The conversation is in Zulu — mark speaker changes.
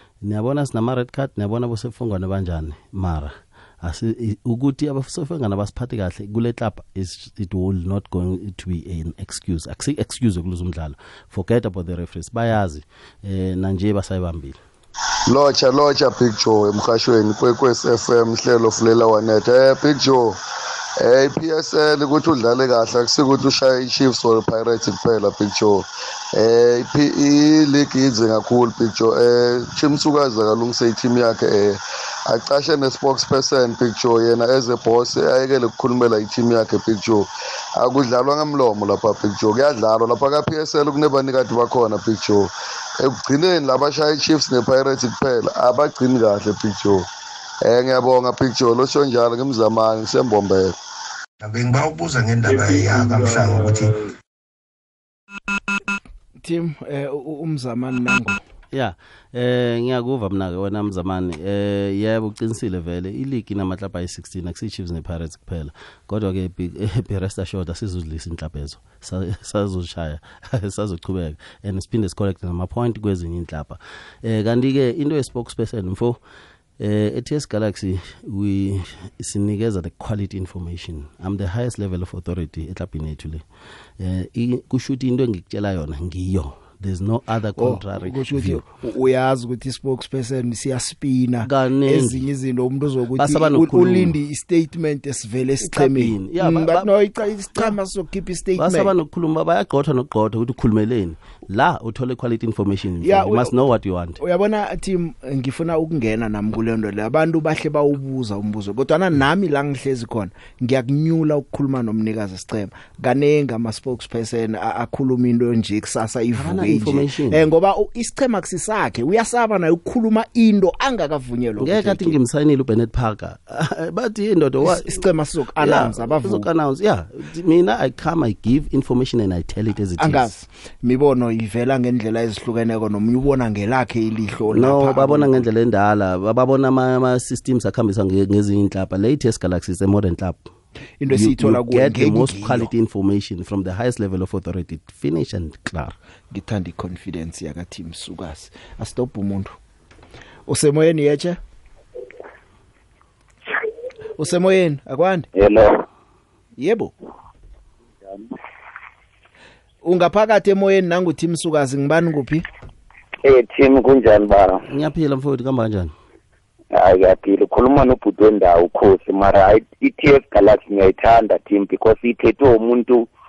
Speaker 1: niyabona sinama-red card niyabona bosefungwane banjani mara asi i- ukuthi abasofengana basiphathe kahle kule club is it will not going to be an excuse. Akusi excuse ukuluza umdlalo. Forget about the referees. Bayazi eh nanje basayibambile.
Speaker 2: Lotsha lotsha big joe emhashweni kwekwes FM hlelo fulela wanet. Eh big joe eh iPSL ukuthi udlale kahle akusikuthi ushaye iChiefs or Pirates kuphela joe eh iphi- i-league ize kakhulu joe eh Chimsukazi akalungise i-team yakhe eh acashe ne-spokesperson joe yena as a boss ayekele ukukhulumela i-team yakhe joe akudlalwa ngamlomo lapha joe kuyadlalwa lapha ka-PSL kunebanikadi bakhona big joe ekugcineni labashaya i-chiefs ne-pirates kuphela abagcini kahle joe eh ngiyabonga big joe losho njalo ngimzamani ngisembombela.
Speaker 3: Bengiba ukubuza ngendaba yakamhlanga ukuthi
Speaker 4: team eh umzamani nango
Speaker 1: ya eh ngiyakuva mina ke wena mzamani. Eh yebo uqinisile vele iligi inamaklabha ayi-16 akusiyi-chiefs ne-pirates kuphela. Kodwa ke be- rest assured asizudlisa inhlaphezo Sa- sazoshaya sazochubeka and siphinde sicollecte namapoint kwezinye inhlapha eh kanti-ke into ye-spokesperson mfo eh ets galaxy we sinikeza the quality information. I'm the highest level of authority eklabhini yethu le. Eh i- kusho ukuthi into engikutshela yona ngiyo. There's no other contrary
Speaker 4: kusho ukuthi
Speaker 1: view.
Speaker 4: u- uyazi ukuthi i-spokesperson siyaspina
Speaker 1: Kaningi.
Speaker 4: ezinye izinto umuntu uzokuthi
Speaker 1: Basaba
Speaker 4: u-
Speaker 1: nokukhuluma.
Speaker 4: ulinde i-statement esivele esichemeni
Speaker 1: Eclubhini. Yeah, ba-
Speaker 4: Mm,
Speaker 1: ba-
Speaker 4: but no ica- isichema sizokhipha
Speaker 1: basaba
Speaker 4: i-statement.
Speaker 1: Nokukhuluma bayagqotha nokugqotha ukuthi ukhulumeleni. La uthole quality information
Speaker 4: Yeah,
Speaker 1: you must know what you want.
Speaker 4: Uyabona team ngifuna ukungena nami kule nto le. Abantu bahle bawubuza umbuzo kodwa nami la ngihlezi khona ngiyakunyula ukukhuluma nomnikazi sichema kanengi ama-spokesperson a- akhuluma into nje kusasa ivuke nje.
Speaker 1: information.
Speaker 4: eh ngoba u- isichema kusisakhe uyasaba naye ukukhuluma into angakavunyelwa
Speaker 1: ngeke
Speaker 4: ukuthi
Speaker 1: athi ngimsayinile ubenet parker. Bathi indoda wa-
Speaker 4: Is- isicema sizoku-announce,
Speaker 1: Yeah,
Speaker 4: abavuki.
Speaker 1: sizoku-announce. Yeah mina i come i give information and i tell it as it is.
Speaker 4: Angazi. Mibono ivela ngendlela ezihlukeneko nomunye ubona ngelakhe ilihlo
Speaker 1: no
Speaker 4: lapha
Speaker 1: babona ngendlela endala. Babona ama- ama-systems akhambisa nge- ngezinye inhlapha latest galaxy is a modern club
Speaker 4: Into
Speaker 1: You-
Speaker 4: esiyithola
Speaker 1: you
Speaker 4: kuwo
Speaker 1: get the
Speaker 4: ngeke
Speaker 1: most
Speaker 4: ngiyo.
Speaker 1: quality information from the highest level of authority. Finish and clar
Speaker 4: ngithanda i-confidence yakateam sukas astop umuntu. Usemoyeni yeche usemoyeni akwandi
Speaker 5: hello
Speaker 4: yebo. Ungaphakathi emoyeni nanguteam sukazi ngibani kuphi
Speaker 5: eh team kunjani bana
Speaker 1: ngiyaphila mfowethu kamba kanjani?
Speaker 5: Hayi ngiyaphila ukhuluma nobhuti wendawo ukhosi. Mara hayi i-ts galaxy ngiyayithanda team because ithethwe umuntu